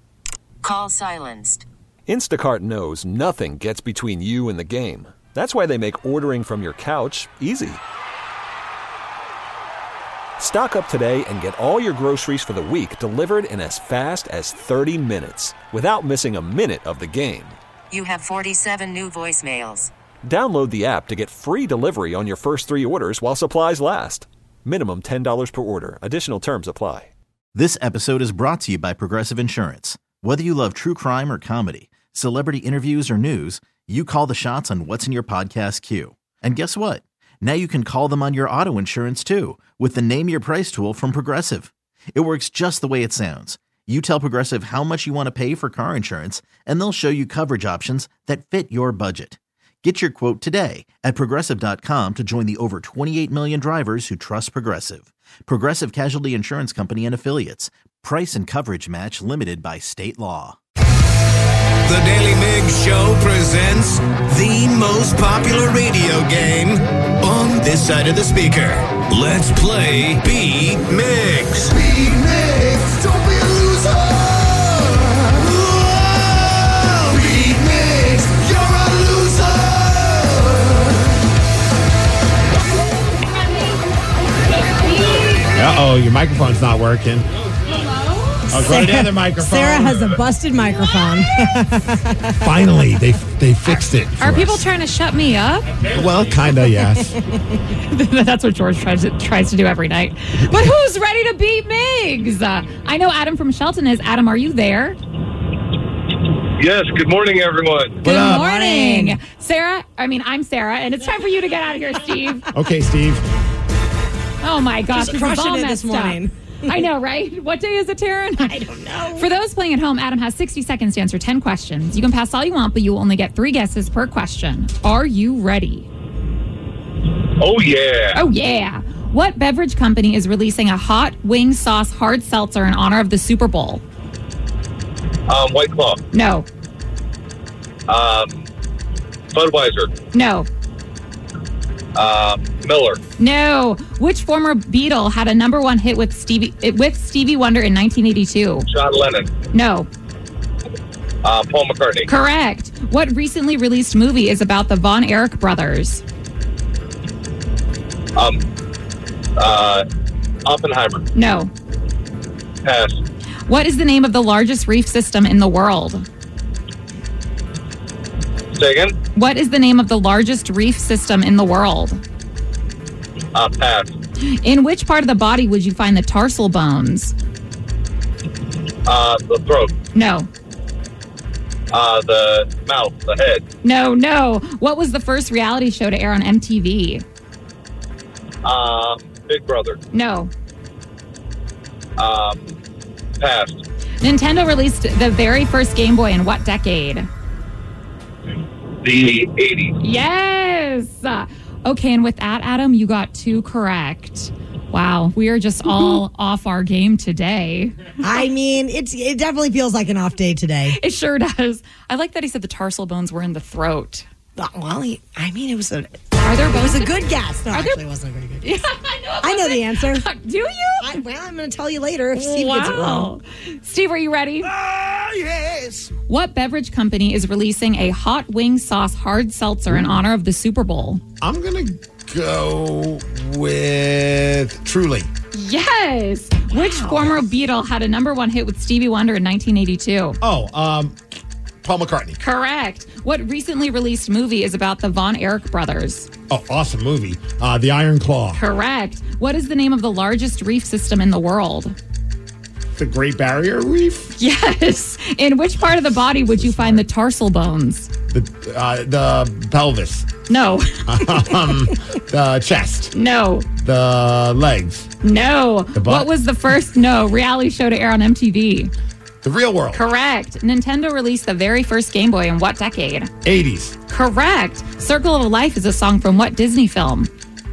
Call silenced. Instacart knows nothing gets between you and the game. That's why they make ordering from your couch easy. Stock up today and get all your groceries for the week delivered in as fast as 30 minutes without missing a minute of the game. You have 47 new voicemails. Download the app to get free delivery on your first three orders while supplies last. Minimum $10 per order. Additional terms apply. This episode is brought to you by Progressive Insurance. Whether you love true crime or comedy, celebrity interviews or news, you call the shots on what's in your podcast queue. And guess what? Now you can call them on your auto insurance too with the Name Your Price tool from Progressive. It works just the way it sounds. You tell Progressive how much you want to pay for car insurance, and they'll show you coverage options that fit your budget. Get your quote today at progressive.com to join the over 28 million drivers who trust Progressive. Progressive Casualty Insurance Company and Affiliates. Price and coverage match limited by state law. The Daily Mig Show presents the most popular radio game on this side of the speaker. Let's play Beat Migs. Beat Migs, don't be a loser. Beat Migs, you're a loser. Uh oh, your microphone's not working. Oh, go to the other microphone. Sarah has a busted microphone. Finally, they they fixed it. for Are people us. trying to shut me up? Well, kinda, yes. That's what George tries to, tries to do every night. But who's ready to beat Migs? Uh, I know Adam from Shelton is. Adam, are you there? Yes, good morning, everyone. Good up? morning. Morning. Sarah. I mean, I'm Sarah, and it's time for you to get out of here, Steve. Okay, Steve. Oh my gosh, Just this is crushing all it messed this morning. up. I know, right? What day is it, Taryn? I don't know. For those playing at home, Adam has 60 seconds to answer 10 questions. You can pass all you want, but you will only get three guesses per question. Are you ready? Oh, yeah. Oh, yeah. What beverage company is releasing a hot wing sauce hard seltzer in honor of the Super Bowl? Um, White Claw, No, um, Budweiser, no, um, Miller, no. Which former Beatle had a number one hit with Stevie eh, with Stevie Wonder in 1982? John Lennon, No, uh, Paul McCartney, correct. What recently released movie is about the Von Erich brothers? um, uh, Oppenheimer, No. pass, What is the name of the largest reef system in the world? Sagan, What is the name of the largest reef system in the world? uh, pass, In which part of the body would you find the tarsal bones? uh, the throat, No, uh, the mouth, the head, No, no. What was the first reality show to air on MTV? um, Big Brother, No. um, pass, Nintendo released the very first Game Boy in what decade? the 80s. Yes. Okay, and with that, Adam, you got two correct. Wow, we are just all off our game today. I mean, it's it definitely feels like an off day today. It sure does. I like that he said the tarsal bones were in the throat. But, Well, he- I mean, it was a Are there it was bones? a good guess. No, Are there- actually, it wasn't a very good. Guess. I know. I know the answer. Do you? I, well, I'm going to tell you later if Steve gets it wrong. Steve, are you ready? Ah, yes. What beverage company is releasing a hot wing sauce hard seltzer in honor of the Super Bowl? I'm gonna go with Truly. Yes. Which former Beatle had a number one hit with Stevie Wonder in 1982? Oh, um Paul McCartney. Correct. What recently released movie is about the Von Erich brothers? Oh, awesome movie. Uh The Iron Claw. Correct. What is the name of the largest reef system in the world? The Great Barrier Reef. Yes. In which part of the body would you find the tarsal bones? The uh, the pelvis. No. um the chest. No. The legs. No. butt. What was the first no reality show to air on MTV? The real world. Correct. Nintendo released the very first Game Boy in what decade? 80s. Correct. Circle of Life is a song from what Disney film?